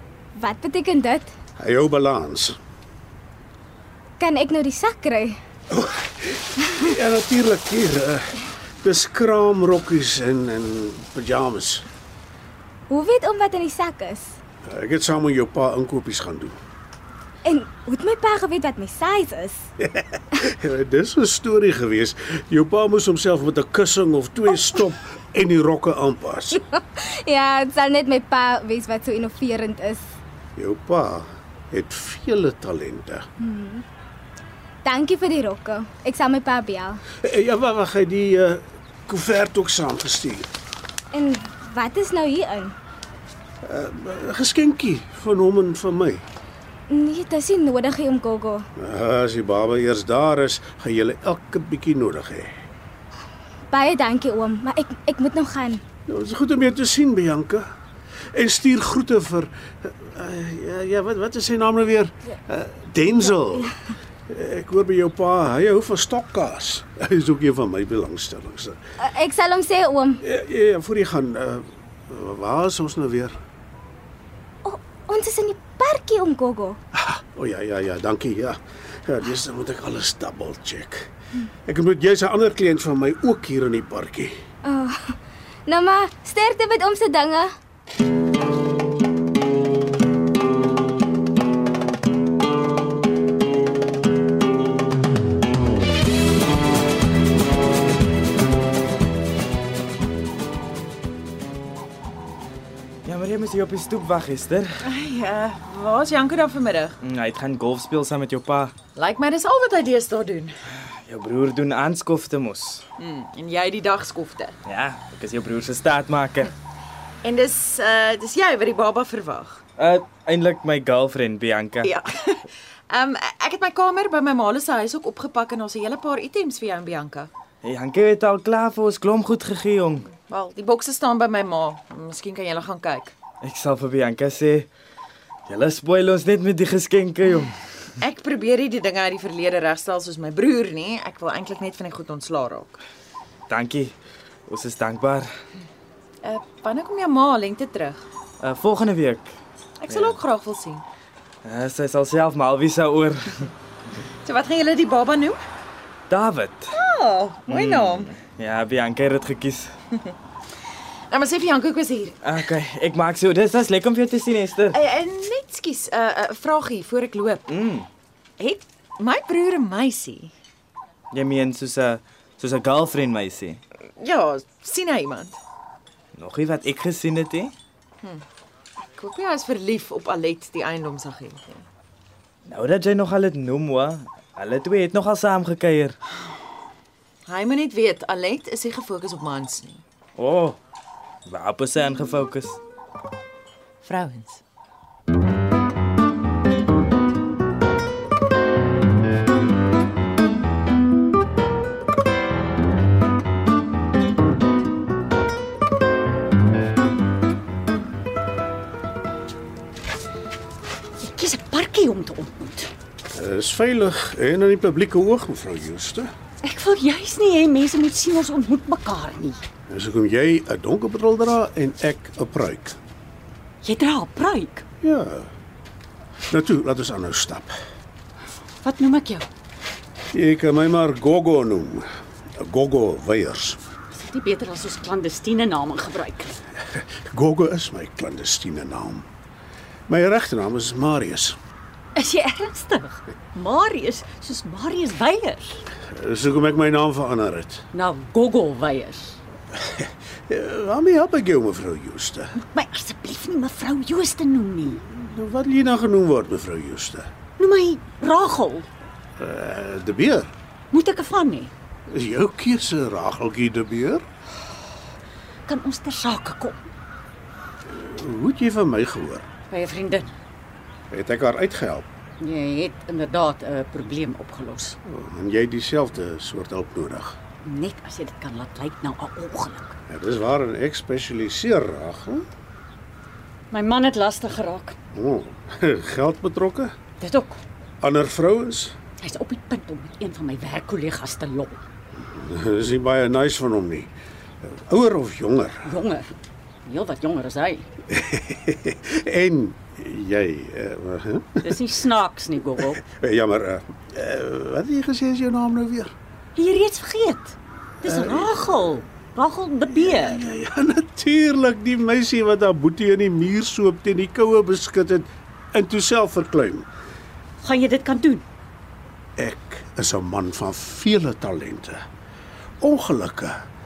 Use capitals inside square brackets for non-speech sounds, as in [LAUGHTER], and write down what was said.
Wat beteken dit? Hy hou balans. Kan ek nou die sak kry? Ja natuurlik hier. eh, Dis kraamrokkies en en pyjamas. Hoe weet oom wat in die sak is? Ek het saam met jou pa inkopies gaan doen. En hoe het my pa geweet wat my size is? Ja, Dis 'n storie gewees. Jou pa moes homself met 'n kussing of twee stop en die rokke [LAUGHS] aanpas. ja, dit sal net my pa wees wat so innoverend is. Jou pa het vele talente. Dankie vir die rokke. Ek sal my pa bel. Eh, Ja, wag, wag, hy het die uh, koevert ook saamgestuur. En wat is nou hierin? 'n Geskenkie van hom en van my. Nee, dit is nie nodig hier om Gogo. Ah, As die baba eers daar is, gaan jy elke bietjie nodig hê. Baie dankie oom, maar ek ek moet nou gaan. Nou, dit is goed om jou te sien, Bianca. En stuur groete vir uh, ja, ja, wat wat is sy naam nou weer? Uh, Denzel. Eh, Ek hoor by jou pa, hy hou van stokkaas. [LAUGHS] Hy is ook een van my belangstellings. Uh, Ek sal hom sê oom, Ja, ja, ja, voor jy gaan, uh, waar is ons nou weer? o, ons is in die parkie om Gogo. O oh, ja ja ja, dankie ja. Ja, dis dan moet ek alles double check. Ek moet jy's 'n ander kliënt van my ook hier in die parkie. Oh, nou maar sterkte met oom se dinge. Ja, maar jy moes hier op die stoep wag gister. Ja, waar's Janko dan vanmiddag? Mm, Hy het gaan golf speel saam met jou pa. Lyk my dis al wat hy deesdae doen. Jou broer doen aanskofte mos. Hmm, en jy die dagskofte. Ja, ek is jou broer se staatmaker. En dis uh dis jy wat die baba verwag. Uh eintlik my girlfriend Bianca. [LAUGHS] Ja. Ehm um, ek het my kamer by my ma se huis ook opgepak en ons het 'n hele paar items vir jou en Bianca. Hey, Hanke het al klaar vir ons klomp goed gegee, jong. Wel, die bokse staan by my ma. Miskien kan jy hulle gaan kyk. Ek sal vir Bianca sê, "Julle spoil ons net met die geskenke, jong." Ek probeer nie die dinge uit die verlede regstel soos my broer nie. Ek wil eintlik net van die goed ontslaa raak. Dankie. Ons is dankbaar. Uh, wanneer kom jou ma lente terug? Uh volgende week. Ek sal ja. ook graag wil sien. Uh, sy sal self maar wie sou oor So wat gaan julle die baba noem? David. Oh, mooi naam. Mm. Ja, Bianca het dit gekies. Nou maar sê vir Janko ek was hier. Okay, Ah, ek maak so. Dis dis lekker om jou te sien, Esther. Uh, uh, net skus, 'n uh, uh, vragie voor ek loop. Mm. Het my broer 'n meisie? Jy meen soos 'n soos 'n girlfriend meisie. Ja, sien hy iemand? Nog nie wat ek gesien het hè. Ek hoop nie hy is verlief op Alet die eiendomsagent nie. Nou dat jy nog al dit noem, hoor. Hulle twee het nogal saam gekuier. Hy moet net weet Alet is nie gefokus op mans nie. O. Oh, waarop is hy ingefokus? Vrouens. Ek kies 'n parkie om te ontmoet. Dis veilig en in die publieke oog, mevrou Jooste. Ek wil juis nie hê mense moet sien ons ontmoet mekaar nie. Dis hoekom jy 'n donker bril dra en ek 'n pruik. Jy dra 'n pruik. Ja. Nou toe, laat ons aanhou stap. Wat noem ek jou? Jy kan my maar Gogo noem. Gogo Weyers. Dis nie beter as ons klandestiene name gebruik nie. Gogo is my klandestiene naam. My regte naam is Marius. Is jy ernstig? Marius, soos Marius Weyers. Dis hoekom ek my naam verander het. Na Gogo Weyers. Eh, Waarmee help ek jou, mevrou Jooste? Moet my asseblief nie mevrou Jooste noem nie. Nou wat wil jy nou genoem word, mevrou Jooste? Noem my Rachel. Eh, De Beer. Moet ek ervan nie? Is jou keuse Rageltjie De Beer? Kan ons ter sake kom Hoe het jy van my gehoor? by 'n vriendin? Het ek haar uitgehelp? Jy het inderdaad 'n probleem opgelos. Oh, En jy het dieselfde soort hulp nodig. Net as jy dit kan laat lyk na 'n ongeluk. Ja, dis waar en ek spesialiseer Ragel. My man het lastig geraak. O, oh, [LAUGHS] geld betrokke? Dit ook. Ander vrouens? [LAUGHS] Hy's op die punt om met een van my werkkollegas te lol. Dis nie baie nice van hom nie. Ouer of jonger? Jonger. Heel wat jonger as hy. [LAUGHS] en jy, uh, huh? Dis nie snaaks nie, Gogo. [LAUGHS] jammer. Uh, uh, wat het jy gesê is jou naam nou weer? Jy het reeds vergeet. Dis Rachel. Rachel die beer. Ja, [LAUGHS] ja natuurlik, die meisie wat haar boetie in die muur soop teen die koue beskit het en toe self verkleim. Gaan jy dit kan doen? Ek is 'n man van vele talente. Ongelukke